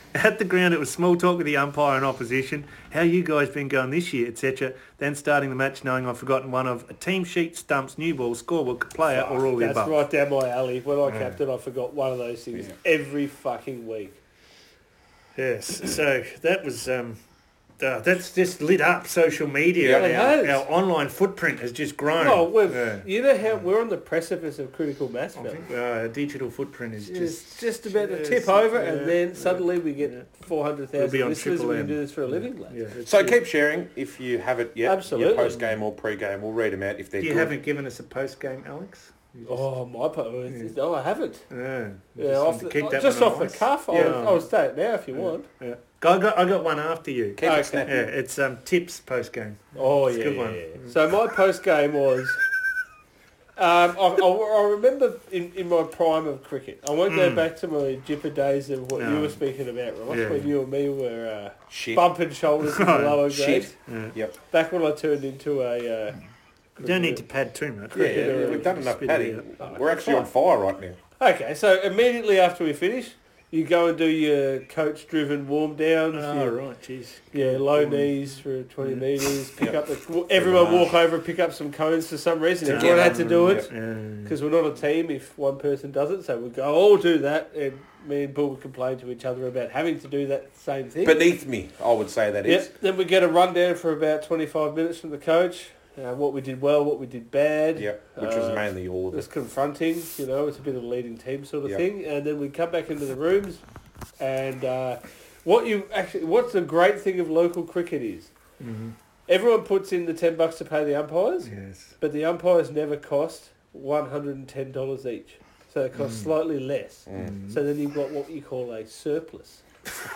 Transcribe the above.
At the ground, it was small talk with the umpire and opposition, how you guys been going this year, etc. Then starting the match knowing I've forgotten one of a team sheet, stumps, new ball, scorebook, player, or all the That's above. right down my alley. When I capped it, I forgot one of those things every fucking week. Yes, so that was um, uh, that's just lit up social media. Yeah, it our, has. our online footprint has just grown. Oh, we've, Yeah. you know how we're on the precipice of critical mass, I fella. think uh, our digital footprint is just. It's just about to tip Yes, over, yeah, and then suddenly we get yeah. four hundred We'll be thousand on listeners, and Triple we can M. do this for a living, lad. Yeah, it's- So keep sharing if you haven't yet. Absolutely. Post game or pre game, we'll read them out if they're you good. haven't given us a post game, Alex. Oh my po Yeah. No, I haven't. Yeah, Yeah, off the, just one off on the ice. cuff. Yeah. I'll, I'll stay it now if you want. Yeah. I got I got one after you. Keep Okay. it snappy. Yeah, it's um, tips post game. Oh It's a yeah, good one. yeah, yeah. So my post game was. Um, I, I, I remember in, in my prime of cricket, I won't go Mm. back to my jipper days of what No. you were speaking about, right? Yeah. When you and me were uh, Shit. bumping shoulders in the lower Shit. grades. Yeah. Yep. Back when I turned into a. Uh, You don't need to pad too much. Yeah, yeah, yeah, we've done enough Spit it padding. out. We're actually on fire right now. uh, Okay, so immediately after we finish, you go and do your coach-driven warm downs, Oh your, right, jeez. your low knees for 20 metres, pick Yeah. up the... Everyone walk over and pick up some cones for some reason. Yeah. Everyone had to do it, Yeah. because we're not a team if one person does it, so we go all do that, and me and Bill would complain to each other about having to do that same thing. Beneath me, I would say that is. Yep, then we get a rundown for about 25 minutes from the coach, uh, what we did well, what we did bad. Yep. Which was Uh, mainly all of It's it. confronting, you know, it's a bit of a leading team sort of Yeah. thing. And then we come back into the rooms and uh, what you actually, what's the great thing of local cricket is Mhm. everyone puts in the 10 bucks to pay the umpires, Yes. but the umpires never cost $110 each. So it Mm. costs slightly less. So then you've got what you call a surplus.